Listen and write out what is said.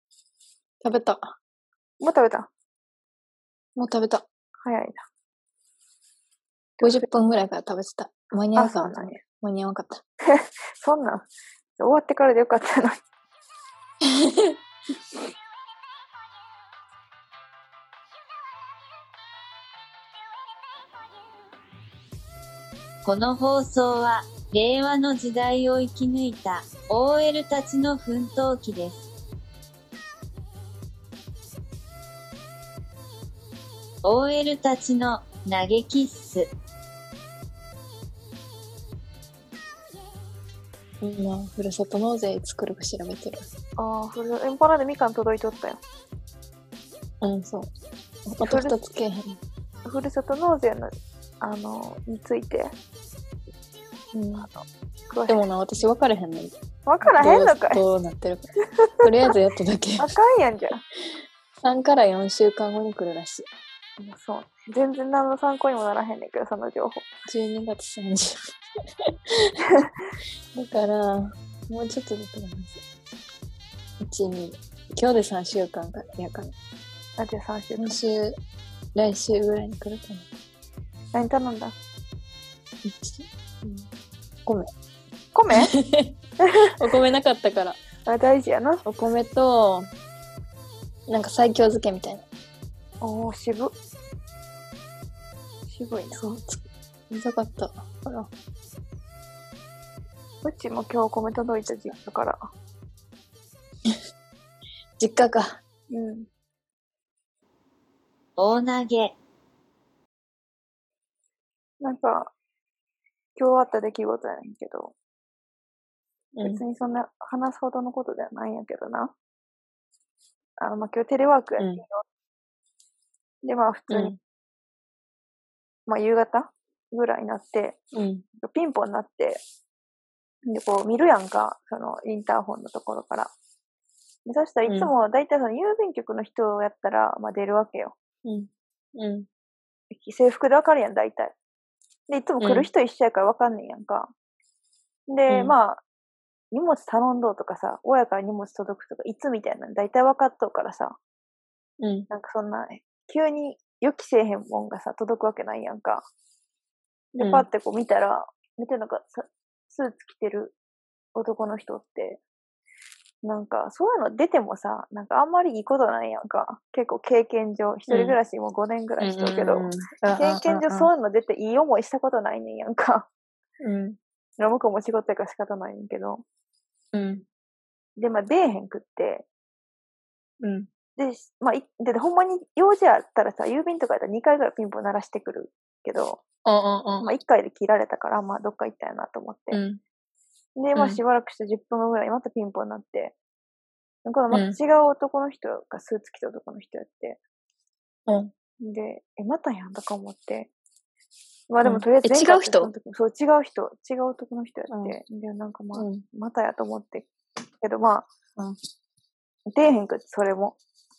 食べた。もう食べたもう食べた。早い50分ぐらいから食べてた。間にな。合うあ、かそなうなんや。間に合わんかった。 そんなん。終わってからでよかったのに。この放送は令和の時代を生き抜いた OL たちの奮闘記です。OL たちの嘆きっす。今、ふるさと納税作るか調べてる。ああ、それ、エンパラでみかん届いとったよ。うん、そう。あと2つけえへん。ふるさと納税の、あの、について。うん、詳しでい。もな、私分かれへんねん。わからへんのかい。どうどうなってるか。とりあえずやった だけ。あかんやんじゃ3から4週間後に来るらしい。ん。もうそう。全然何の参考にもならへんねんけど、その情報。 12月30 だからもうちょっとだと思います12今日で3週間がやからあ、じゃあ3週間今。週来週ぐらいに来るかな何頼んだ1 米お米なかったからあ、大事やな。お米となんか最強漬けみたいなおー、渋っ。渋いな。そうつうざかったほらうちも今日米届いた実家から。実家かうん。大投げ。なんか、今日あった出来事やねんけど、うん別にそんな話すほどのことではないんやけどな。あの、まあ、今日テレワークやねんけど、で、まあ普通うに、んまあ夕方ぐらいになって、うんピンポンになって、で、こう見るやんか、そのインターホンのところから。でそしたらいつも大体その郵便局の人やったら、まあ出るわけよ。うんうん制服でわかるやん、大体。で、いつも来る人一緒やからわかんねんやんか。で、うんまあ、荷物頼んどうとかさ、親から荷物届くとか、いつみたいなの大体分かっとうからさ、うんなんかそんな、急に予期せえへんもんがさ、届くわけないやんか。でう、んパってこう見たら、見てなんかさ、スーツ着てる男の人って、なんか、そういうの出てもさ、なんかあんまりいいことないやんか。結構経験上、一人暮らしも5年ぐらいしとるけど、経験上そういうの出ていい思いしたことないねんやんか。 うん僕も仕事やから仕方ないねんけど。うんで、まあ出えへんくって。うんで、しまあ、いで、ほんまに用事あったらさ、郵便とかやったら2回ぐらいピンポン鳴らしてくるけど、うまんあ1回で切られたから、まあどっか行ったやなと思って。うんで、まあうんしばらくして10分後ぐらいにまたピンポン鳴って。このまたうん違う男の人がスーツ着た男の人やって。うんで、え、またやんとか思って。まあでうもんとりあえずえ前回違う人会った時もそう、違う人、違う男の人やって。で、なんかまあ、うんまたやと思って。けどまあ、うん出えへんくって、それも。